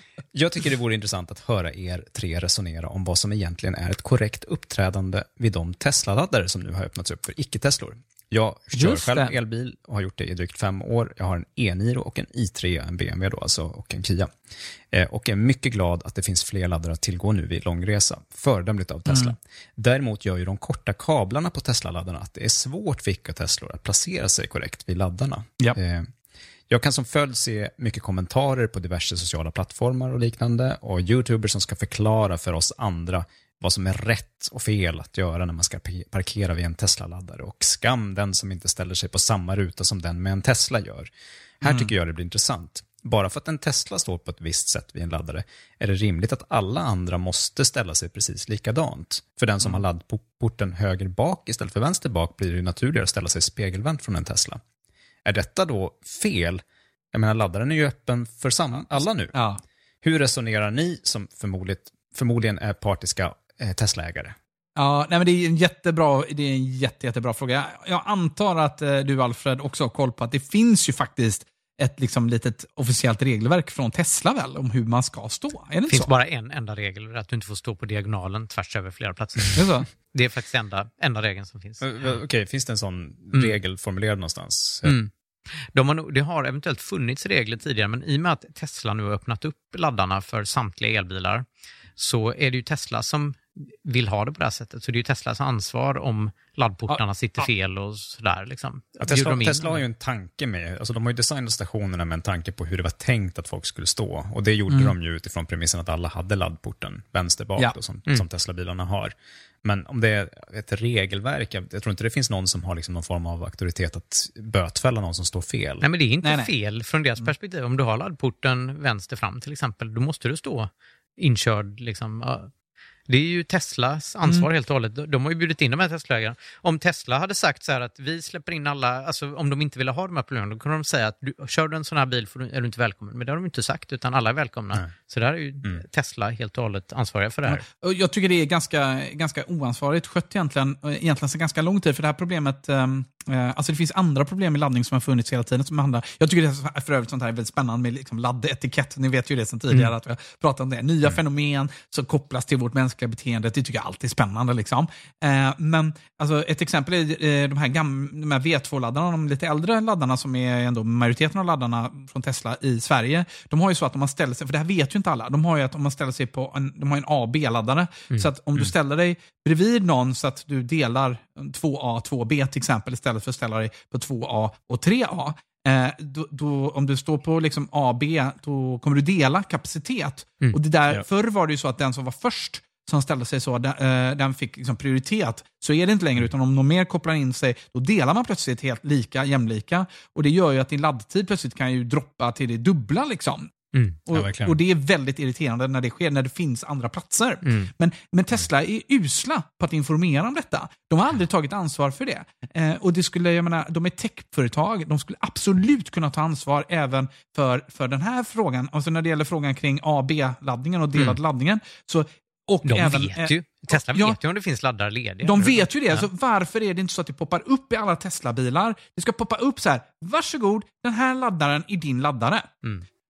Jag tycker det vore intressant att höra er tre resonera om vad som egentligen är ett korrekt uppträdande vid de Tesla-laddare som nu har öppnats upp för icke-Teslor. Jag kör Just själv det. elbil och har gjort det i drygt fem år. Jag har en E-Niro och en i3, en BMW då alltså, och en Kia. Eh, och är mycket glad att det finns fler laddare att tillgå nu vid långresa. Föredömligt av Tesla. Däremot gör ju de korta kablarna på Tesla-laddarna att det är svårt för icke-Teslor att placera sig korrekt vid laddarna. Ja. Eh, jag kan som följd se mycket kommentarer på diverse sociala plattformar och liknande och YouTubers som ska förklara för oss andra vad som är rätt och fel att göra när man ska pa- parkera vid en Tesla-laddare. Och skam den som inte ställer sig på samma ruta som den med en Tesla gör. Här tycker jag det blir intressant. Bara för att en Tesla står på ett visst sätt vid en laddare är det rimligt att alla andra måste ställa sig precis likadant. För den som har laddporten höger bak istället för vänster bak blir det naturligare att ställa sig spegelvänt från en Tesla. Är detta då fel? Jag menar, laddaren är ju öppen för alla nu. ja. Hur resonerar ni som förmodligen, är partiska eh, Tesla-ägare? Ja, nej, men det är en jättebra, det är en jätte, jättebra fråga. Jag, jag antar att eh, du Alfred också har koll på att det finns ju faktiskt ett liksom, litet officiellt regelverk från Tesla väl, om hur man ska stå. Är det Det finns så? bara en enda regel, att du inte får stå på diagonalen tvärs över flera platser. Är det så? Det är faktiskt enda, enda regeln som finns. Eh, Okej, finns det en sån regel formulerad någonstans? Mm. De har, det har eventuellt funnits regler tidigare, men i och med att Tesla nu har öppnat upp laddarna för samtliga elbilar så är det ju Tesla som vill ha det på det här sättet. Så det är ju Teslas ansvar om laddportarna sitter fel och sådär. Liksom. Ja, Tesla, Tesla har ju en tanke med, alltså de har ju designat stationerna med en tanke på hur det var tänkt att folk skulle stå. Och det gjorde Mm. de ju utifrån premissen att alla hade laddporten vänster bak Ja. då, som, Mm. som Tesla-bilarna har. Men om det är ett regelverk, jag, jag tror inte det finns någon som har liksom någon form av auktoritet att bötfälla någon som står fel. Nej, men det är inte Nej, nej. fel från deras perspektiv. Om du har laddporten vänster fram till exempel, då måste du stå inkörd. Liksom. Ja. Det är ju Teslas ansvar helt och hållet. De- har ju bjudit in de här Tesla-ägarna. Om Tesla hade sagt så här att vi släpper in alla, alltså om de inte ville ha de här problemen, då kunde de säga att du, kör du en sån här bil du, är du inte välkommen. Men det har de inte sagt, utan alla är välkomna. Nej. Så där är ju Tesla helt och hållet ansvariga för det här. Och Jag tycker det är ganska, ganska oansvarigt skött egentligen, egentligen sedan ganska lång tid. För det här problemet, eh, alltså det finns andra problem med laddning som har funnits hela tiden. Som handlar, jag tycker det är för övrigt sånt här är väldigt spännande med liksom laddetikett. Ni vet ju det sedan tidigare att vi har pratat om det. Nya fenomen som kopplas till vårt mänskliga beteende. Det tycker jag alltid är spännande. Liksom. Eh, men alltså, ett exempel är eh, de här, gam- de här V2-laddarna, de lite äldre laddarna som är ändå majoriteten av laddarna från Tesla i Sverige. De har ju så att om man ställer sig, för det här vet ju inte alla, de har ju att om man ställer sig på en, de har en A och B-laddare. Så att om du ställer dig bredvid någon så att du delar 2A, 2B till exempel, istället för att ställa dig på 2A och 3A. Eh, då, då, om du står på liksom A, B, då kommer du dela kapacitet. Och det där, Ja. Förr var det ju så att den som var först som ställde sig så, den, eh, den fick liksom prioritet. Så är det inte längre, utan om någon mer kopplar in sig, då delar man plötsligt helt lika, jämlika. Och det gör ju att din laddtid plötsligt kan ju droppa till det dubbla. Liksom. Mm. Och, Ja, och det är väldigt irriterande när det sker, när det finns andra platser. Mm. Men, men Tesla är usla på att informera om detta. De har aldrig tagit ansvar för det. Eh, och det skulle, jag menar, de är techföretag, de skulle absolut kunna ta ansvar även för, för den här frågan. Alltså när det gäller frågan kring A B-laddningen och delad Mm. laddningen. Så, och De även, vet eh, ju. Tesla ja. vet ju om det finns laddare lediga. De vet ju det, Ja. så varför är det inte så att det poppar upp i alla Tesla-bilar? Det ska poppa upp så här, varsågod, den här laddaren är din laddare. Mm.